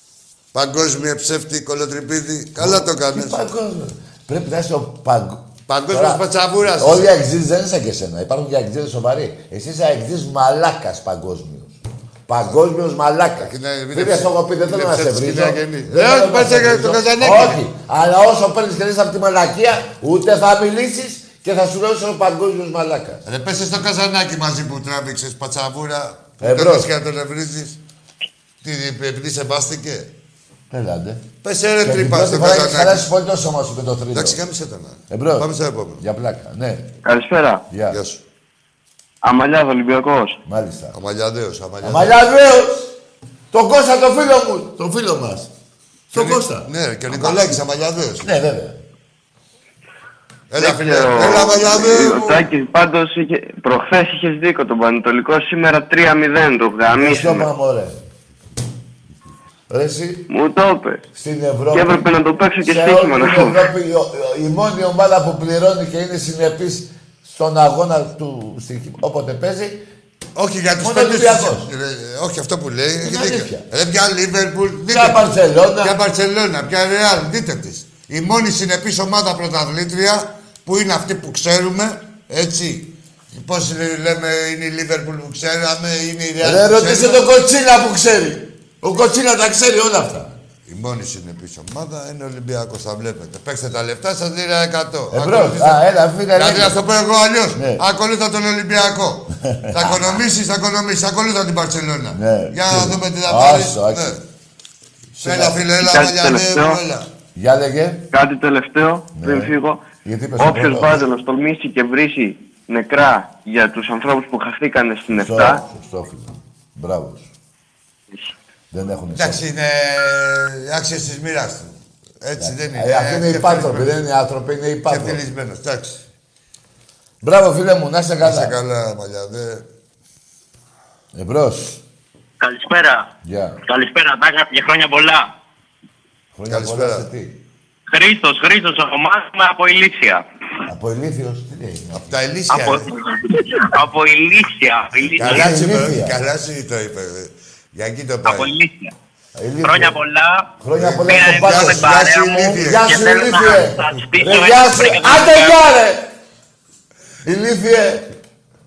Παγκόσμια ψεύτη, κολοτριπίδη. Καλά το Τι έκανες. παγκόσμιο. Πρέπει να είσαι ο παγκ... Παγκόσμιος Τώρα, πατσαβούρας είσαι. Όλοι οι αεξίδε δεν είσαι και εσένα. Υπάρχουν και αεξίδε σοβαροί. Εσύ είσαι αεξίδε μαλάκα παγκόσμιο. Παγκόσμιο μαλάκα. Και να Φίλε, επιτρέψεις- στο έχω πει, δεν θέλω να σε επιτρέψεις βρίζω. την αγενή. Δεν Ε, θέλω να όχι, πας σε για βρίζω. το καζανάκι. Όχι, αλλά όσο παίρνει κανεί από τη μαλακία, ούτε θα μιλήσει και θα σου λέω είσαι ο παγκόσμιο μαλάκα. Ρε, πέσε στο καζανάκι μαζί που τράβηξες, πατσαβούρα. Που Εμπρός. κάνεις και να τον ευρίζεις. Τι, επειδή σε μπάστηκε. Έλα, ναι. Πέσε ε, ρε Και την τρύπα πρώτη στο φορά έχεις καζανάκι. χαλάσει πολύ το σώμα σου με το θρύο. Εντάξει, κάμισε τον. άλλο. Εμπρός. Πάμε στο επόμενο. Για πλάκα. Ναι, Καλησπέρα. Γεια γεια. σου. Αμαλιάδο Ολυμπιακό. Μάλιστα. Αμαλιαδέος, αμαλιαδέος. Αμαλιαδέος! Τον Κώστα, το φίλο μου! Το φίλο μας. Τον Κώστα. Ναι, ρε, και ο Νικολάκης, αμαλιαδέος. Ναι, βέβαια. Έλα, φίλε. Έλα, αμαλιαδέο. μου. Ο Τάκη πάντω προχθέ είχε δίκιο τον Πανετολικό. Σήμερα 3-0 το Ε, Στο ναι. γαμίσαμε. μαμόρε. Ρε εσύ, Μου το είπε. στην Ευρώπη... Και έπρεπε να το παίξω και σε στοίχημα όλη να την πούμε. Ευρώπη, η, ο- η μόνη ομάδα που πληρώνει και είναι συνεπής στον αγώνα του στοίχημα, όποτε παίζει, Όχι για τους Μόνο πέντε Ολυμπιακός. ρε, Όχι αυτό που λέει. Έχει Είναι δίκιο. αλήθεια. Ρε πια Λίβερπουλ. δείτε Ποια της. Μπαρσελόνα. Πια Μπαρσελόνα. Πια Ρεάλ. Δείτε τη. Η μόνη συνεπής ομάδα πρωταθλήτρια που είναι αυτή που ξέρουμε. Έτσι. Πώ λέμε, είναι η Λίβερπουλ που ξέραμε, είναι η Ρεάλ. ρε που ρωτήσε ξέραμε. τον Κοτσίνα που ξέρει. Ο Κοτσίνα τα ξέρει όλα αυτά. Η μόνη συνεπής ομάδα είναι ο Ολυμπιακό. Τα βλέπετε. Παίξτε τα λεφτά σα, δίνει 100. Εμπρός. Ακολουθήστε- Ε, Α, έλα, φίλε. Δηλαδή λέγε. να το πω εγώ αλλιώ. Ναι. Ακολούθα τον Ολυμπιακό. θα οικονομήσει, θα οικονομήσει. Ακολούθα την Παρσελόνα. Ναι. Για να δούμε τι θα Άστο, πάρει. άστο. Έλα, φίλε, έλα, Κάτι παλιά, ναι, τελευταίο. έλα. Για λέγε. Κάτι τελευταίο πριν Ναι. φύγω. Γιατί είπες Όποιο πρώτα. βάζελο τολμήσει και βρήσει νεκρά για του ανθρώπου που χαθήκανε στην 7, Σωστό, σωστό φίλε. Μπράβο σου. Δεν έχουν Εντάξει, είναι άξιο τη μοίρα του. Έτσι δεν είναι. Ε, Αυτοί είναι Ε, οι άνθρωποι, δεν είναι οι άνθρωποι, είναι οι άνθρωποι. Ξεφτυλισμένος, εντάξει. Μπράβο φίλε μου, να είσαι Είσαι καλά. καλά, παλιά, δε. Εμπρός. Καλησπέρα. Γεια. Καλησπέρα, Τάκα, και χρόνια πολλά. Χρόνια πολλά Καλησπέρα. σε τι. Χρήστο, Χρήστο, ονομάζομαι από Ηλίσια. Από ηλίθιος, τι λέει. Απ' τα ηλίσια. από, ρε. από Ηλίσια. Ηλίσια. Καλά σου είπε, ηλίθια. καλά σου το είπε. ρε. Για εκεί το πάει. Από Ηλίσια. Ηλίθιο. Χρόνια πολλά. Χρόνια πολλά Πήρα στον εδώ Πάτο. με Γεια παρέα σου, μου ηλίθιε. Γεια και σου θέλω να ηλίθιε. σας Ρε, στήσω ένα Γεια σου. πριν. Άντε γεια ρε. Ηλίθιε.